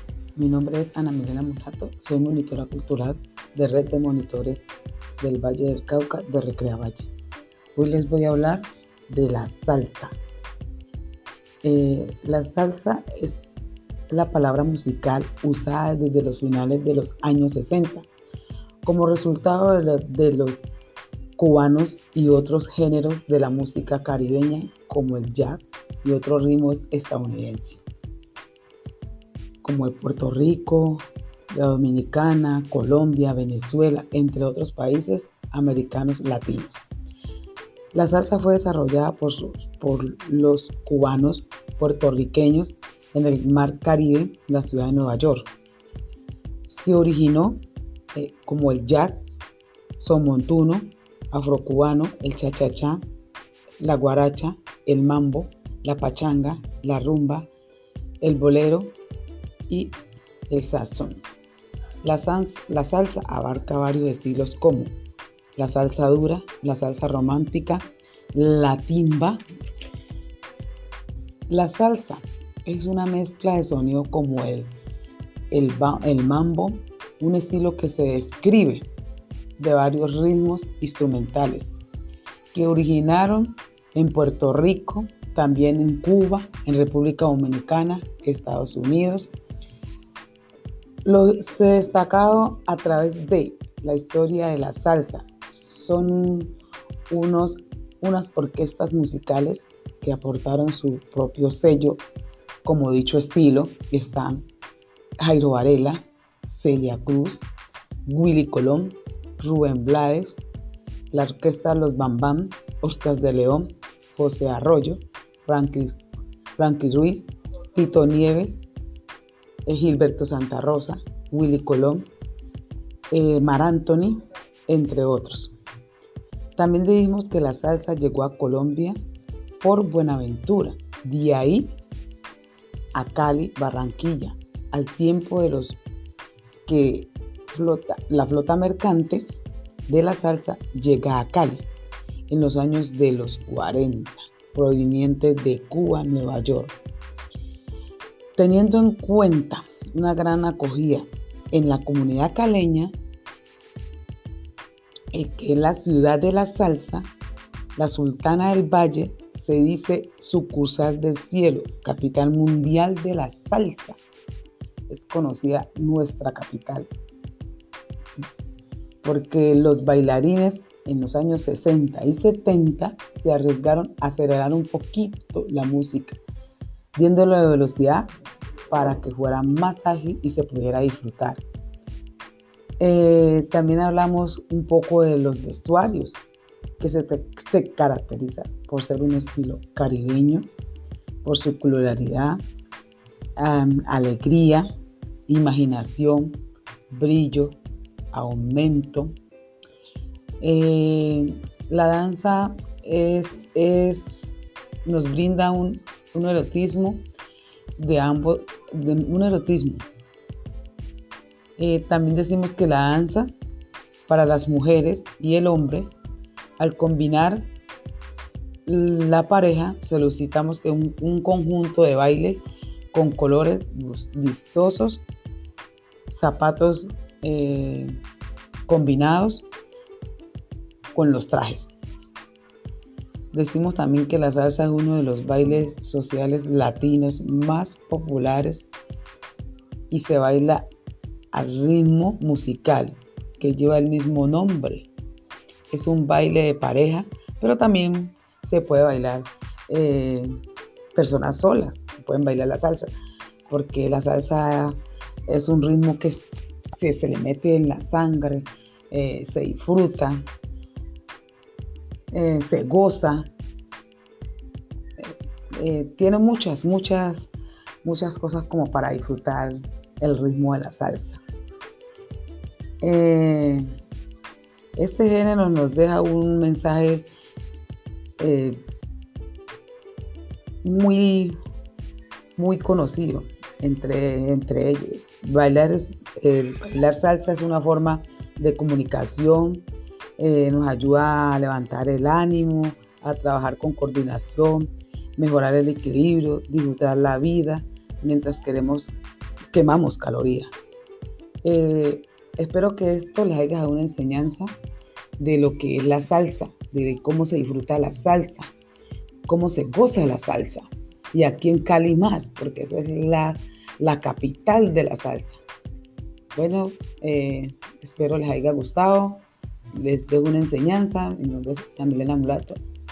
Mi nombre es Ana Milena Mulato, soy monitora cultural de Red de Monitores del Valle del Cauca de Recrea Valle. Hoy les voy a hablar de la salsa. Eh, la salsa es la palabra musical usada desde los finales de los años 60 como resultado de los cubanos y otros géneros de la música caribeña como el jazz y otros ritmos estadounidenses como el Puerto Rico, la Dominicana, Colombia, Venezuela, entre otros países americanos latinos. La salsa fue desarrollada por, por los cubanos puertorriqueños en el Mar Caribe, la ciudad de Nueva York. Se originó eh, como el jazz, son montuno, afrocubano, el cha-cha-cha, la guaracha, el mambo, la pachanga, la rumba, el bolero, y el sazón. La, la salsa abarca varios estilos como la salsa dura, la salsa romántica, la timba. La salsa es una mezcla de sonido como el, el, el mambo, un estilo que se describe de varios ritmos instrumentales que originaron en Puerto Rico, también en Cuba, en República Dominicana, Estados Unidos, lo, se destacado a través de la historia de la salsa. Son unos, unas orquestas musicales que aportaron su propio sello, como dicho estilo. Están Jairo Varela, Celia Cruz, Willy Colón, Rubén Blades, la orquesta Los Bambam, Oscar de León, José Arroyo, Frankie, Frankie Ruiz, Tito Nieves, Gilberto Santa Rosa, Willy Colón, eh, Mar Anthony, entre otros. También dijimos que la salsa llegó a Colombia por Buenaventura, de ahí a Cali, Barranquilla, al tiempo de los que flota, la flota mercante de la salsa llega a Cali en los años de los 40, proveniente de Cuba, Nueva York. Teniendo en cuenta una gran acogida en la comunidad caleña, que es la ciudad de la salsa, la Sultana del Valle se dice sucursal del cielo, capital mundial de la salsa. Es conocida nuestra capital. Porque los bailarines en los años 60 y 70 se arriesgaron a acelerar un poquito la música diéndolo de velocidad para que fuera más ágil y se pudiera disfrutar. Eh, también hablamos un poco de los vestuarios, que se, se caracteriza por ser un estilo caribeño, por su pluralidad, alegría, imaginación, brillo, aumento. Eh, la danza es, es, nos brinda un, un erotismo de ambos, un erotismo. Eh, también decimos que la danza para las mujeres y el hombre, al combinar la pareja, solicitamos que un, conjunto de baile con colores vistosos, zapatos eh, combinados con los trajes. Decimos también que la salsa es uno de los bailes sociales latinos más populares y se baila al ritmo musical que lleva el mismo nombre. Es un baile de pareja, pero también se puede bailar eh, personas solas, pueden bailar la salsa, porque la salsa es un ritmo que se, le mete en la sangre, eh, se disfruta, eh, se goza. Eh, tiene muchas, muchas, muchas cosas como para disfrutar el ritmo de la salsa. Eh, este género nos deja un mensaje muy, muy conocido entre, entre ellos. Bailar, bailar salsa es una forma de comunicación, eh, nos ayuda a levantar el ánimo, a trabajar con coordinación, mejorar el equilibrio, disfrutar la vida mientras queremos quemamos calorías. Eh, espero que esto les haya dado una enseñanza de lo que es la salsa, de cómo se disfruta la salsa, cómo se goza la salsa. Y aquí en Cali más, porque eso es la, capital de la salsa. Bueno, eh, espero les haya gustado. Les dejo una enseñanza. Mi nombre es Milena Mulato,